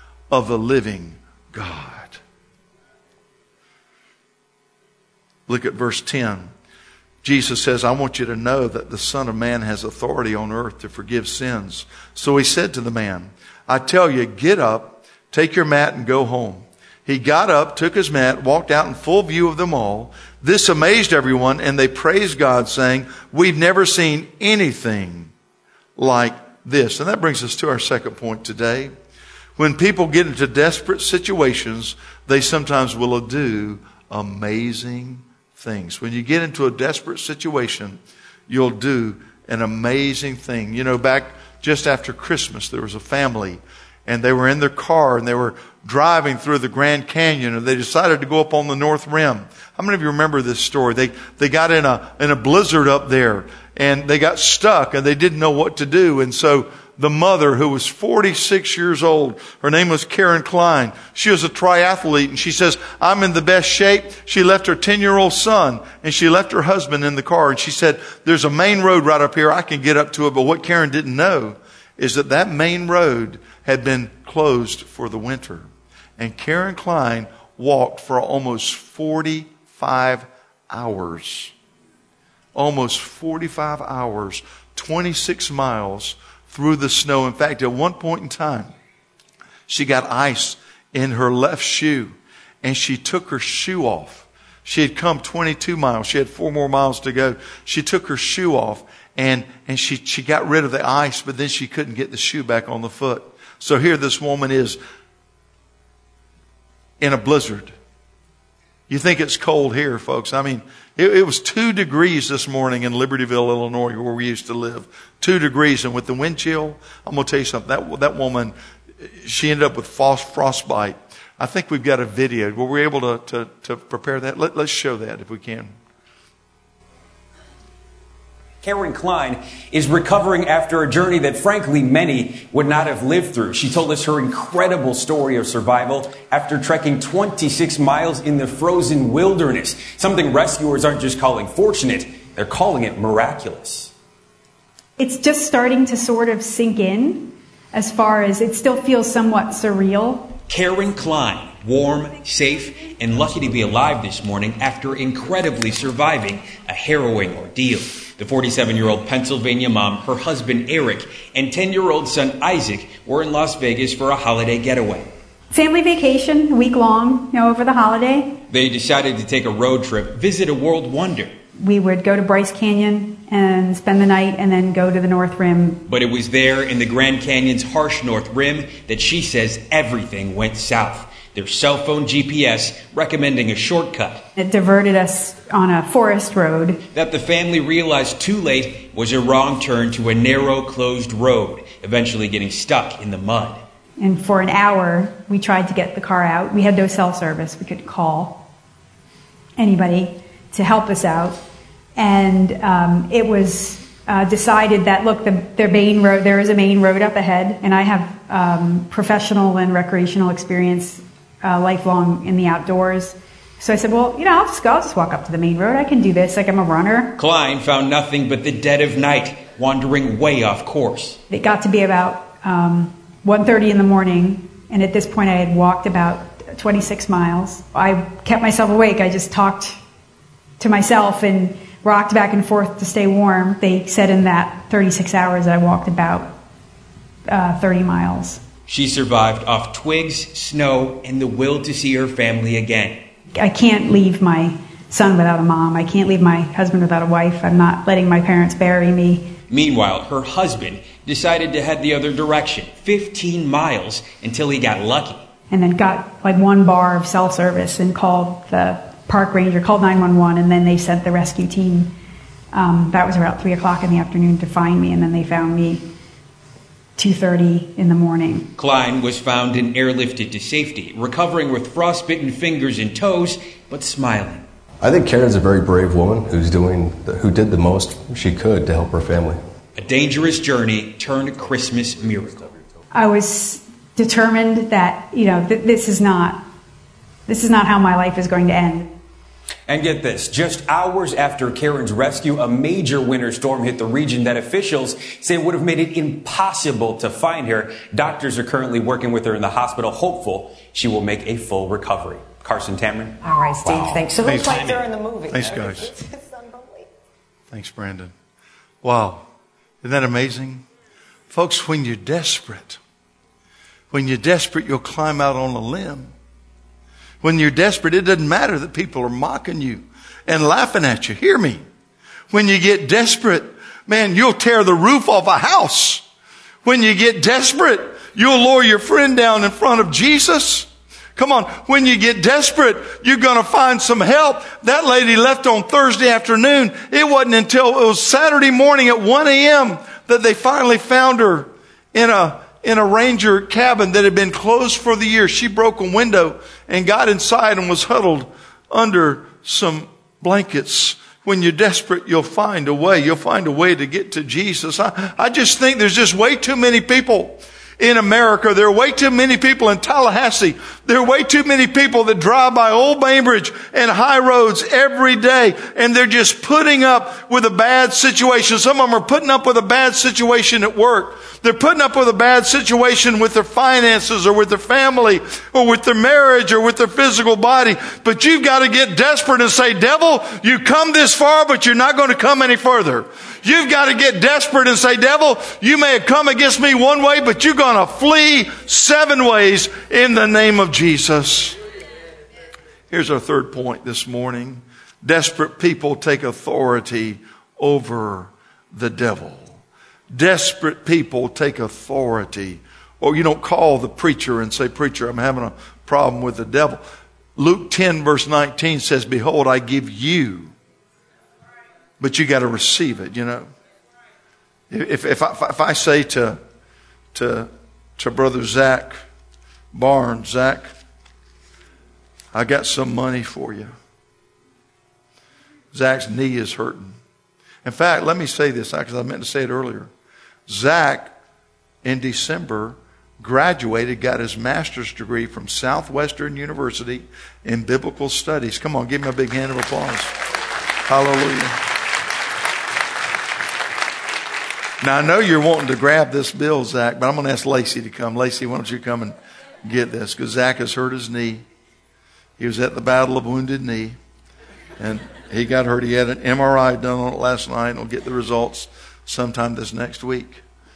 of the living God. Look at verse 10. Jesus says, I want you to know that the Son of Man has authority on earth to forgive sins. So he said to the man, I tell you, get up, take your mat and go home. He got up, took his mat, walked out in full view of them all. This amazed everyone and they praised God saying, we've never seen anything like this. And that brings us to our second point today. When people get into desperate situations, they sometimes will do amazing things. When you get into a desperate situation, you'll do an amazing thing. You know, back just after Christmas, there was a family and they were in their car and they were driving through the Grand Canyon and they decided to go up on the North Rim. How many of you remember this story? They, they got in a, in a blizzard up there and they got stuck and they didn't know what to do. And so the mother who was 46 years old. Her name was Karen Klein. She was a triathlete and she says, I'm in the best shape. She left her 10 year old son and she left her husband in the car and she said, there's a main road right up here. I can get up to it. But what Karen didn't know is that that main road had been closed for the winter. And Karen Klein walked for almost 45 hours. Almost 45 hours, 26 miles through the snow. In fact, at one point in time, she got ice in her left shoe and she took her shoe off. She had come 22 miles. She had four more miles to go. She took her shoe off and, and she, she got rid of the ice, but then she couldn't get the shoe back on the foot. So here this woman is in a blizzard. You think it's cold here, folks. I mean, it, it, was two degrees this morning in Libertyville, Illinois, where we used to live. Two degrees. And with the wind chill, I'm going to tell you something. That, that woman, she ended up with frost, frostbite. I think we've got a video. Were we able to, to, to prepare that? Let, let's show that if we can. Karen Klein is recovering after a journey that, frankly, many would not have lived through. She told us her incredible story of survival after trekking 26 miles in the frozen wilderness, something rescuers aren't just calling fortunate, they're calling it miraculous. It's just starting to sort of sink in as far as it still feels somewhat surreal. Karen Klein, warm, safe, and lucky to be alive this morning after incredibly surviving a harrowing ordeal. The 47 year old Pennsylvania mom, her husband Eric, and 10 year old son Isaac were in Las Vegas for a holiday getaway. Family vacation, week long, you know, over the holiday. They decided to take a road trip, visit a world wonder. We would go to Bryce Canyon and spend the night and then go to the North Rim. But it was there in the Grand Canyon's harsh North Rim that she says everything went south their cell phone GPS recommending a shortcut. It diverted us on a forest road. That the family realized too late was a wrong turn to a narrow, closed road, eventually getting stuck in the mud. And for an hour, we tried to get the car out. We had no cell service. We could call anybody to help us out. And um, it was uh, decided that look, the, the, main road there is a main road up ahead, and I have um, professional and recreational experience uh, lifelong in the outdoors. So I said, well, you know, I'll just go. I'll just walk up to the main road. I can do this. Like I'm a runner. Klein found nothing but the dead of night, wandering way off course. It got to be about um, 1.30 in the morning, and at this point I had walked about 26 miles. I kept myself awake. I just talked to myself and rocked back and forth to stay warm. They said in that 36 hours I walked about uh, 30 miles. She survived off twigs, snow, and the will to see her family again. I can't leave my son without a mom. I can't leave my husband without a wife. I'm not letting my parents bury me. Meanwhile, her husband decided to head the other direction, 15 miles, until he got lucky. And then got like one bar of cell service and called the park ranger, called 911, and then they sent the rescue team Um, that was around three o'clock in the afternoon to find me, and then they found me 2.30 in the morning. Klein was found and airlifted to safety, recovering with frostbitten fingers and toes, but smiling. I think Karen's a very brave woman who's doing, who did the most she could to help her family. A dangerous journey turned Christmas miracle. I was determined that, you know, th- this is not, this is not how my life is going to end. And get this, just hours after Karen's rescue, a major winter storm hit the region that officials say would have made it impossible to find her. Doctors are currently working with her in the hospital, hopeful she will make a full recovery. Carson Tamron. All right, Steve, Wow. thanks. So looks Thanks. like they're in the movie. Thanks, guys. It's, it's unbelievable. Thanks, Brandon. Wow. Isn't that amazing? Folks, when you're desperate, when you're desperate, you'll climb out on a limb. When you're desperate, it doesn't matter that people are mocking you and laughing at you. Hear me. When you get desperate, man, you'll tear the roof off a house. When you get desperate, you'll lower your friend down in front of Jesus. Come on. When you get desperate, you're going to find some help. That lady left on Thursday afternoon. It wasn't until it was Saturday morning at 1 a.m. that they finally found her in a, in a ranger cabin that had been closed for the year. She broke a window and got inside and was huddled under some blankets. When you're desperate, you'll find a way. You'll find a way to get to Jesus. I, I just think there's just way too many people in America. There are way too many people in Tallahassee. There are way too many people that drive by Old Bainbridge and high roads every day and they're just putting up with a bad situation. Some of them are putting up with a bad situation at work. They're putting up with a bad situation with their finances or with their family or with their marriage or with their physical body. But you've got to get desperate and say, devil, you come this far, but you're not going to come any further. You've got to get desperate and say, devil, you may have come against me one way, but you're going to flee seven ways in the name of Jesus. Here's our third point this morning. Desperate people take authority over the devil. Desperate people take authority. Or you don't call the preacher and say, preacher, I'm having a problem with the devil. Luke 10 verse 19 says, behold, I give you but you got to receive it, you know. If, if, I, if I say to, to, to Brother Zach Barnes, Zach, I got some money for you. Zach's knee is hurting. In fact, let me say this because I meant to say it earlier. Zach, in December, graduated, got his master's degree from Southwestern University in biblical studies. Come on, give him a big hand of applause. Hallelujah. Now I know you're wanting to grab this bill, Zach, but I'm going to ask Lacey to come. Lacey, why don't you come and get this? Because Zach has hurt his knee. He was at the Battle of Wounded Knee, and he got hurt. He had an MRI done on it last night. and We'll get the results sometime this next week.